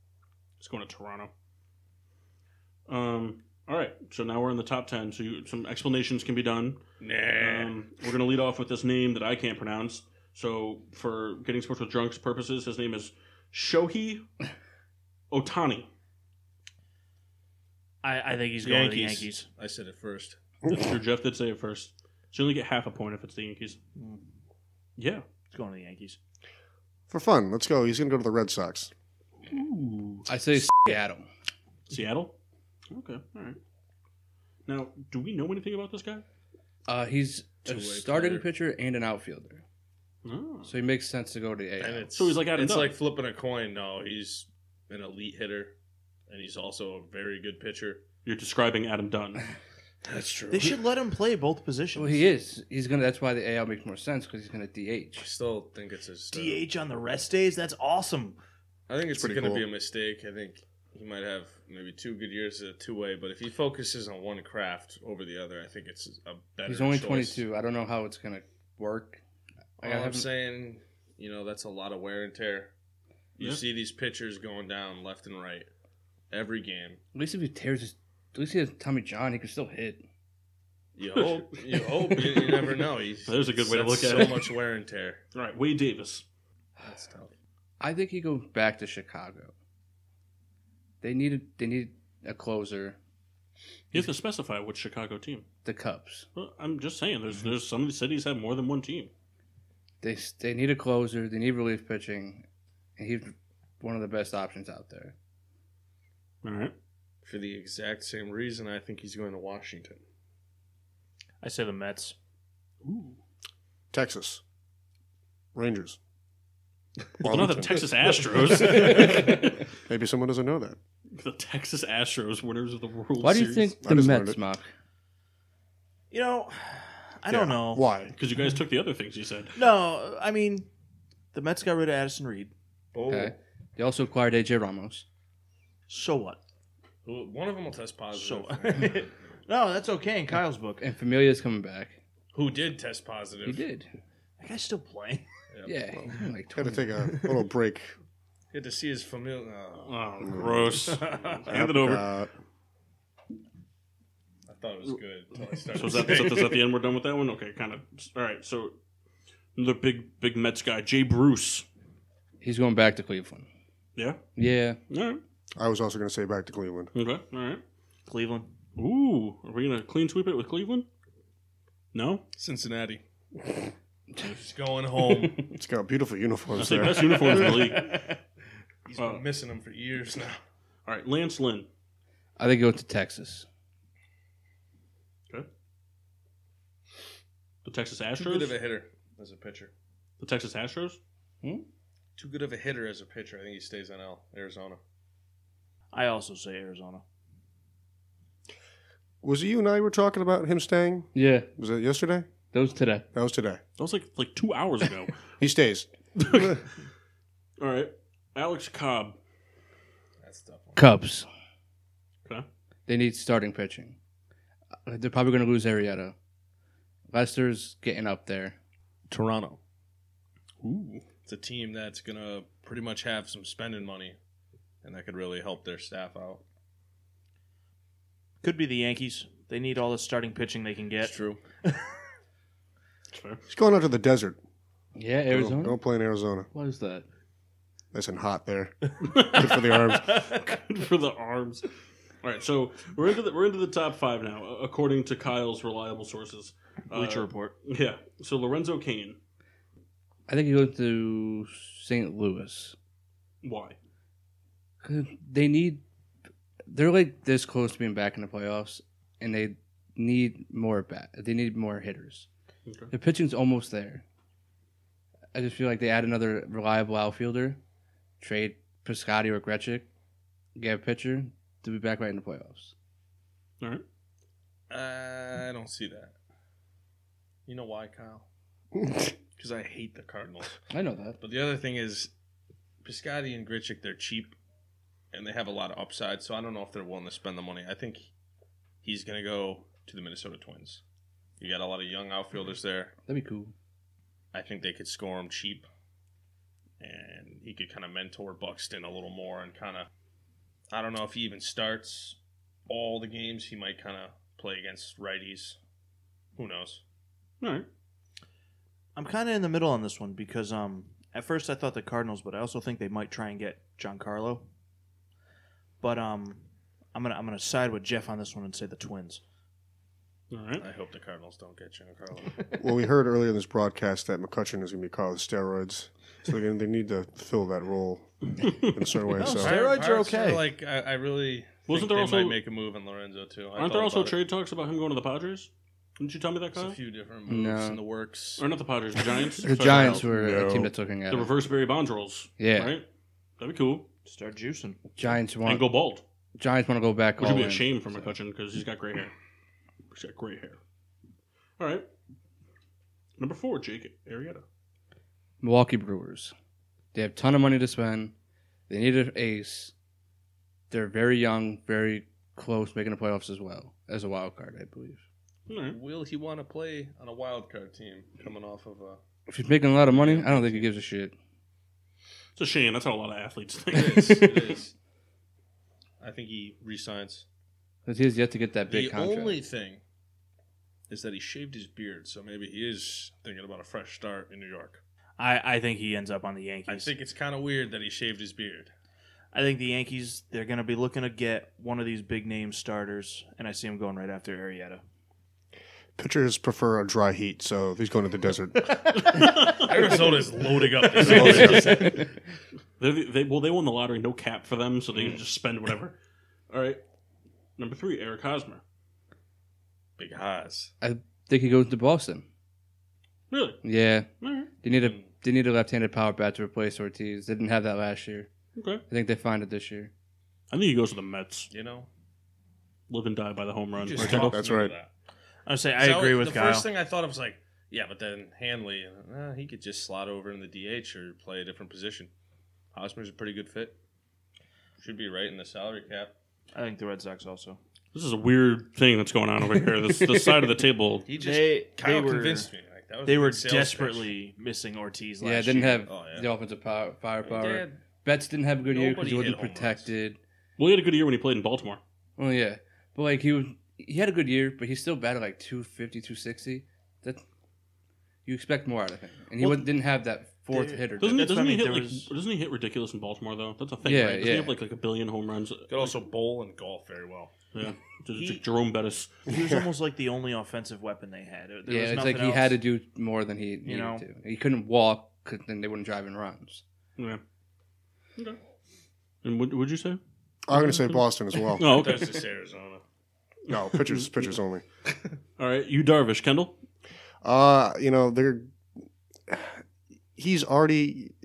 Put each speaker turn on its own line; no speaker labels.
It's going to Toronto. Um, all right, so now we're in the top 10, so you, some explanations can be done.
Nah.
Um, we're going to lead off with this name that I can't pronounce. So, for getting sports with drunks purposes, his name is Shohei Otani.
I, I think he's going to the
Yankees.
Yankees.
I said it first.
That's true. Jeff did say it first. So, you only get half a point if it's the Yankees. Yeah.
He's going to the Yankees.
For fun, let's go. He's going to go to the Red Sox.
I say Seattle.
Seattle? Okay, all right. Now, do we know anything about this guy?
Uh, he's a
Two-way
starting
player.
pitcher and an outfielder,
No.
so he makes sense to go to the
And
AL.
it's,
So he's like Adam
it's
Dunn.
like flipping a coin. No, he's an elite hitter, and he's also a very good pitcher.
You're describing Adam Dunn.
That's true.
They should let him play both positions.
Well, he is. He's gonna. That's why the AL makes more sense because he's gonna
I
DH.
still think it's his uh,
DH on the rest days. That's awesome.
I think it's,
pretty
going to
cool.
be a mistake. I think he might have maybe two good years at two way, but if he focuses on one craft over the other, I think it's a better.
He's only
choice.
22. I don't know how it's gonna work. I
All
got
I'm
him-
saying, you know, that's a lot of wear and tear. You
Yeah.
see these pitchers going down left and right every game.
At least if he tears his, at least he has Tommy John, he can still hit.
You hope, you hope, you, you never know. He's,
There's a good way to
that's
look at
so
it.
much wear and tear.
All right, Wade Davis.
That's tough.
I think he goes back to Chicago. They need a, they need a closer.
You have to specify which Chicago team.
The Cubs.
Well, I'm just saying, there's there's some of these cities have more than one team.
They s- they need a closer. They need relief pitching, and he's one of the best options out there.
All right,
For the exact same reason, I think he's going to Washington.
I say the Mets.
Texas. Rangers.
well, not the
Arlington.
Texas Astros.
Maybe someone doesn't know that.
the Texas Astros, winners of the World
Why do you
Series.
think
I
the
just learned
Mets,
it.
Mock?
You know, I
Yeah.
don't know.
Why?
Because you guys took the other things you said.
No, I mean, the Mets got rid of Addison Reed.
Oh,
Okay. They also acquired AJ Ramos.
So what?
Well, one of them will test positive.
So no, that's okay in Kyle's book.
And Familia's coming back.
Who did test positive?
He did.
That guy's still playing.
Yeah.
Well,
he had like
Got to
20.
take a little break.
He had to see his familiar. Oh.
Oh, gross.
I
Hand it over.
Uh,
thought it was good. Until I started
So is that, is, that, is that the end? We're done with that one. Okay, kind of. All right. So another big, big Mets guy, Jay Bruce.
He's going back to Cleveland.
Yeah.
Yeah.
All right.
I was also going to say back to Cleveland.
Okay. All right.
Cleveland.
Ooh, are we gonna clean sweep it with Cleveland? No.
Cincinnati. He's going home.
It's got beautiful
That's
uniforms
the
there.
best uniforms in the league.
He's
Uh,
been missing them for years now.
All right, Lance Lynn.
I think he went to Texas.
Okay. The Texas
Too good of
Astros.
a hitter as a pitcher.
The Texas Astros.
Too good of a hitter as a pitcher. I think he stays on L Arizona.
I also say Arizona.
Was it you and I were talking about him staying?
Yeah.
Was that yesterday?
Those today.
That was today.
That was like like two hours ago.
He stays.
All right, Alex Cobb.
That's a tough. One.
Cubs.
Okay.
They need starting pitching. Uh, They're probably going to lose Arietta. Lester's getting up there.
Toronto.
Ooh.
It's a team that's gonna pretty much have some spending money, and that could really help their staff out.
Could be the Yankees. They need all the starting pitching they can get.
That's true.
That's fair.
He's going out to the desert.
Yeah,
Don't-
Arizona.
Don't, play in Arizona.
What is that?
Nice and hot there. Good for the arms.
Good for the arms. All right, so we're into the we're into the top five now, a- according to Kyle's reliable sources. Uh,
Bleacher Report.
Yeah. So Lorenzo Kane.
I think he goes to St. Louis.
Why?
'Cause They need. They're like this close to being back in the playoffs, and they need more bat. They need more hitters.
Okay.
Their pitching's almost there. I just feel like they add another reliable outfielder, trade Piscotty or Gretchick, get a pitcher to be back right in the playoffs.
All right.
I don't see that. You know why, Kyle? Because I hate the Cardinals.
I know that.
But the other thing is, Piscotty and Grichik, they're cheap, and they have a lot of upside. So I don't know if they're willing to spend the money. I think he's going to go to the Minnesota Twins. You got a lot of young outfielders there.
That'd be cool.
I think they could score him cheap, and he could kind of mentor Buxton a little more and kind of. I don't know if he even starts all the games. He might kind of play against righties. Who knows?
All right.
I'm kind of in the middle on this one because um, at first I thought the Cardinals, but I also think they might try and get Giancarlo. But um, I'm gonna I'm gonna side with Jeff on this one and say the Twins.
All right.
I hope the Cardinals don't get Giancarlo.
well, we heard earlier in this broadcast that McCutcheon is going to be caught with steroids. So they're gonna, they need to fill that role in certain way.
No,
So
sorry. Steroids are
Pirates
okay.
Like I, I really
Wasn't
wasn't
there
there
also-
might make a move on Lorenzo too. I
Aren't there
thought
also
about it.
trade talks about him going to the Padres? Didn't you tell me that,
There's
Kyle?
a few different moves
No.
in the works?
Or not the Padres, the Giants.
The
Sorry,
Giants
Kyle.
were a
No.
team that's looking at
the
it.
reverse Barry Bonds rolls.
Yeah.
Right. That'd be cool.
Start juicing.
Giants want
And go bald,
Giants want to go back.
which
all
would be a
in.
shame for McCutcheon because he's got gray hair. She's got gray hair. All right. Number four, Jake Arietta.
Milwaukee Brewers. They have a ton of money to spend. They need an ace. They're very young, very close, making the playoffs as well as a wild card, I believe.
All right.
Will he want to play on a wild card team coming off of a?
If he's making a lot of money, I don't think he gives a shit.
It's a shame. That's how a lot of athletes
It
think.
is. It is. I think he resigns.
'Cause he has yet to get that big
the
contract.
only thing is that he shaved his beard, so maybe he is thinking about a fresh start in New York.
I, I think he ends up on the Yankees.
I think it's kind of weird that he shaved his beard.
I think the Yankees they're going to be looking to get one of these big name starters, and I see him going right after Arietta.
Pitchers prefer a dry heat, so he's going to the desert.
Arizona is loading up. This
They, they well, they won the lottery, no cap for them, so they can just spend whatever. All right. Number three, Eric Hosmer.
Big highs.
think he goes to Boston.
Really?
Yeah,
All right.
they need a they need a left-handed power bat to replace Ortiz. They didn't have that last year.
Okay.
I think they find it this year.
I think he goes to the Mets.
You know,
Live and die by the home run.
You just
Right, Kendall?
talked
That's
me into
right.
that.
I say I
So
agree with
the
Kyle.
first thing I thought of was like, yeah, but then Hanley, uh, he could just slot over in the DH or play a different position. Hosmer's a pretty good fit. Should be right in the salary cap.
I think the Red Sox also.
This is a weird thing that's going on over here. This the side of the table.
He just
They,
Kyle
were,
convinced me. Like, that was
they
a
were
good sales pitch.
desperately missing Ortiz last
yeah, didn't
year.
have
Oh, yeah.
the offensive power,
They
firepower.
had-
Betts didn't have a good year
Nobody
because he
hit
wasn't
home runs.
protected.
Well, he had a good year when he played in Baltimore.
Well, yeah, but like he was, he had a good year, but he still batted like 250, 260. That you expect more out of him, and he
Well,
wasn't, didn't have that fourth
there-
hitter.
Doesn't,
That's
doesn't
what I
he
mean,
hit
there
like,
was-
Doesn't he hit ridiculous in Baltimore though? That's a thing,
Yeah,
right? Doesn't he
yeah.
have like, like a billion home runs?
Could also bowl and golf very well.
Yeah, Just
He-
Jerome Bettis.
He was almost like the only offensive weapon they had. There was
yeah, it's
nothing
like he had to
else.
do more than he needed
know?
to. He couldn't walk because then they wouldn't drive in runs.
Yeah. Okay. And what would you say?
I'm going to say Boston as well.
Oh,
That's
okay.
just Arizona.
No, pitchers, pitchers only.
All right. You Darvish, Kendall.
Uh, you know they're. He's already